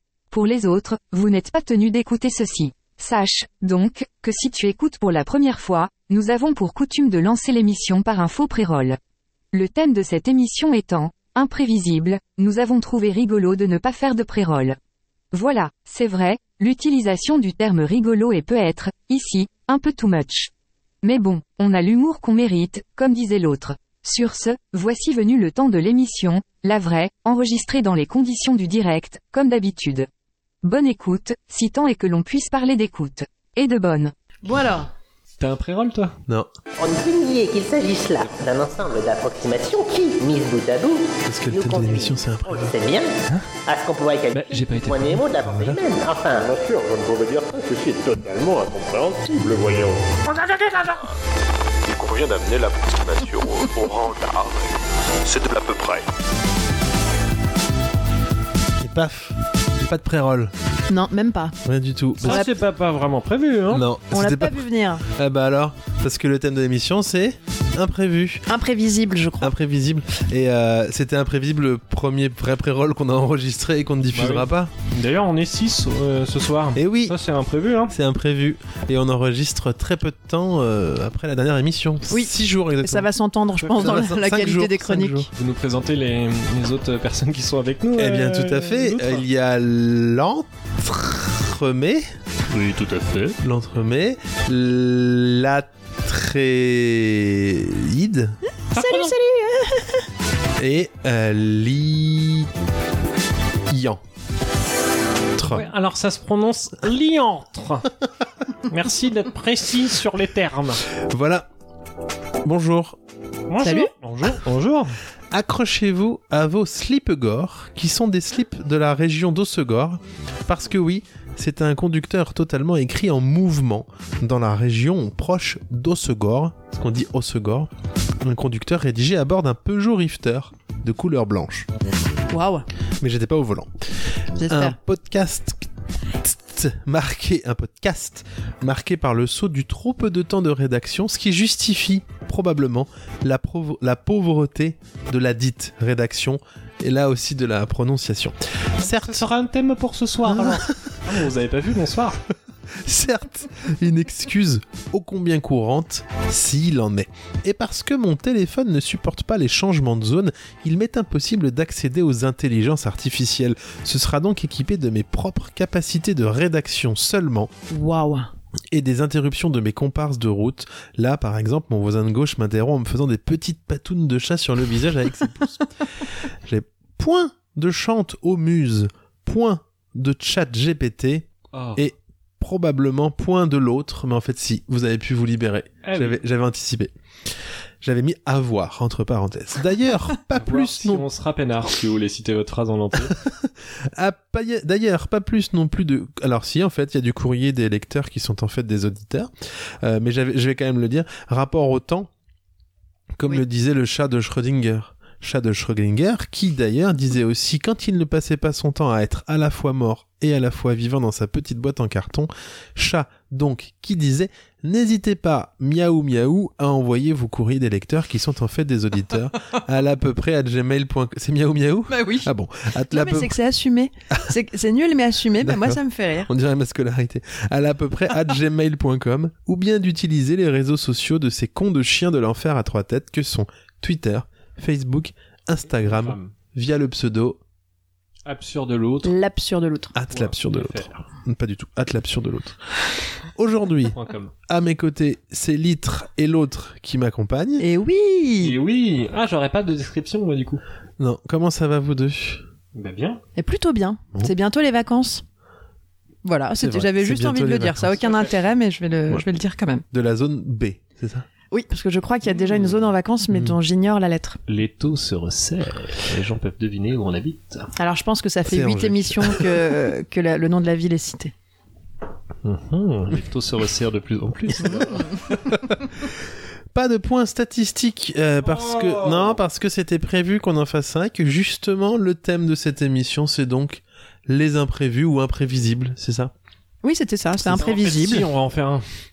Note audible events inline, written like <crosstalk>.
Pour les autres, vous n'êtes pas tenu d'écouter ceci. Sache, donc, que si tu écoutes pour la première fois, nous avons pour coutume de lancer l'émission par un faux pré-roll. Le thème de cette émission étant, imprévisible, nous avons trouvé rigolo de ne pas faire de pré-roll. Voilà, c'est vrai, l'utilisation du terme rigolo est peut-être, ici, un peu too much. Mais bon, on a l'humour qu'on mérite, comme disait l'autre. Sur ce, voici venu le temps de l'émission, la vraie, enregistrée dans les conditions du direct, comme d'habitude. Bonne écoute, si tant est que l'on puisse parler d'écoute. Et de bonne. Bon alors, T'as un pré-roll toi Non. On ne peut nier qu'il s'agisse là d'un ensemble d'approximations qui, mises bout à bout, Parce que le nous thème de conduisent, l'émission, c'est un Hein on pré-roll. le sait bien, à ce qu'on pourrait Bah, j'ai pas calculer été point prévenu. mot de la pensée Voilà. humaine. Enfin, Bien sûr, je ne pouvais dire ça, ceci est totalement incompréhensible, voyons. Il convient d'amener l'approximation au, au rang d'arbre. C'est de l'à peu près. Et paf Pas de pré-roll. non, même pas. Rien du tout. On Parce- l'a- Ça c'est pas, pas vraiment prévu hein Non, Ah On l'a Ah, c'était pas vu venir. Ah bah alors Parce que le thème de l'émission, c'est imprévu. Imprévisible, je crois. Imprévisible. Et euh, c'était imprévisible le premier vrai pré-roll qu'on a enregistré et qu'on ne diffusera pas. D'ailleurs on est 6 ce soir. Et oui Ça c'est imprévu hein c'est imprévu et on enregistre très peu de temps euh, après la dernière émission. Oui. Six jours Et ça exactement. va s'entendre, je pense, Ah, Ça dans va la, cinq la qualité jours, des cinq chroniques. jours. Vous nous présentez les, les autres personnes qui sont avec nous Eh bien, euh, tout à fait. d'autres Il y a l'entremet. Oui, tout à fait. L'entremet. L'atréide. Salut, salut et euh, li- Ian. Tre. Ouais, alors ça se prononce liantre. <laughs> Merci d'être précis sur les termes. Voilà. Bonjour. Bonjour. Salut. Bonjour. Bonjour. Accrochez-vous à vos slip-gore, qui sont des slips de la région d'Ossegor, parce que oui, c'est un conducteur totalement écrit en mouvement dans la région proche d'Ossegor, ce qu'on dit Ossegor, un conducteur rédigé à bord d'un Peugeot Rifter de couleur blanche. Waouh, Mais j'étais pas au volant. un j'espère. podcast Euh, marqué un podcast marqué par le saut du trop peu de temps de rédaction ce qui justifie probablement la, provo- la pauvreté de la dite rédaction et là aussi de la prononciation certes Ce sera un thème pour ce soir. <laughs> alors. Ah, mais vous avez pas vu bonsoir. certes une excuse ô combien courante s'il en est. Et parce que mon téléphone ne supporte pas les changements de zone, il m'est impossible d'accéder aux intelligences artificielles. Ce sera donc équipé de mes propres capacités de rédaction seulement Waouh. et des interruptions de mes comparses de route. Là, par exemple, mon voisin de gauche m'interrompt en me faisant des petites patounes de chat sur le visage avec ses <laughs> pouces. J'ai point de chante aux muses, point de chat GPT, Oh. et probablement point de l'autre, mais en fait si, vous avez pu vous libérer. Ah oui. J'avais j'avais anticipé. J'avais mis avoir entre parenthèses. D'ailleurs, pas À voir plus si non on sera peinard si vous voulez citer votre phrase en entier. Ah, pas y- D'ailleurs, pas plus non plus de. Alors si, en fait, il y a du courrier des lecteurs qui sont en fait des auditeurs, Euh, mais j'avais- je vais quand même le dire. Rapport au temps, comme Oui. le disait le chat de Schrödinger. Chat de Schrödinger, qui d'ailleurs disait aussi quand il ne passait pas son temps à être à la fois mort et à la fois vivant dans sa petite boîte en carton, chat donc qui disait n'hésitez pas miaou miaou à envoyer vos courriers des lecteurs qui sont en fait des <laughs> auditeurs à l'à peu près à gmail.com. C'est miaou miaou Bah oui. Ah bon, à Non, l'à mais peu c'est que c'est <laughs> assumé. C'est c'est nul, mais assumé. Bah, moi, ça me fait rire. on dirait ma scolarité, à l'à peu près à gmail.com, ou bien d'utiliser les réseaux sociaux de ces cons de chiens de l'enfer à trois têtes que sont Twitter, Facebook, Instagram, Femme. via le pseudo Absurde l'autre. L'absurde l'outre. Atlapsure de l'autre. Hum, Faire. Pas du tout, Atlapsure de l'autre. Aujourd'hui, Point com. à mes côtés, c'est l'itre et l'autre qui m'accompagnent. Et oui Et oui. Ah j'aurais pas de description moi du coup. Non, comment ça va vous deux Bah bien. Et plutôt bien. Bon. C'est bientôt les vacances. Voilà, C'est c'était- vrai, j'avais c'est juste envie de bientôt le les dire. Ça n'a vacances. aucun intérêt, mais je vais, le, Ouais. je vais le dire quand même. De la zone B, c'est ça Oui, parce que je crois qu'il y a déjà une zone en vacances, mais Mm. dont j'ignore la lettre. Les taux se resserrent. Les gens peuvent deviner où on habite. Alors, je pense que ça fait C'est 8 Angers. émissions que, que la- le nom de la ville est cité. Mhm, les taux se resserrent de plus en plus. <laughs> Pas de points statistiques euh, parce que Oh. non parce que c'était prévu qu'on en fasse un et que justement le thème de cette émission c'est donc les imprévus ou imprévisibles c'est ça Oui, c'était ça, c'est En fait, imprévisible. si, on va en faire un.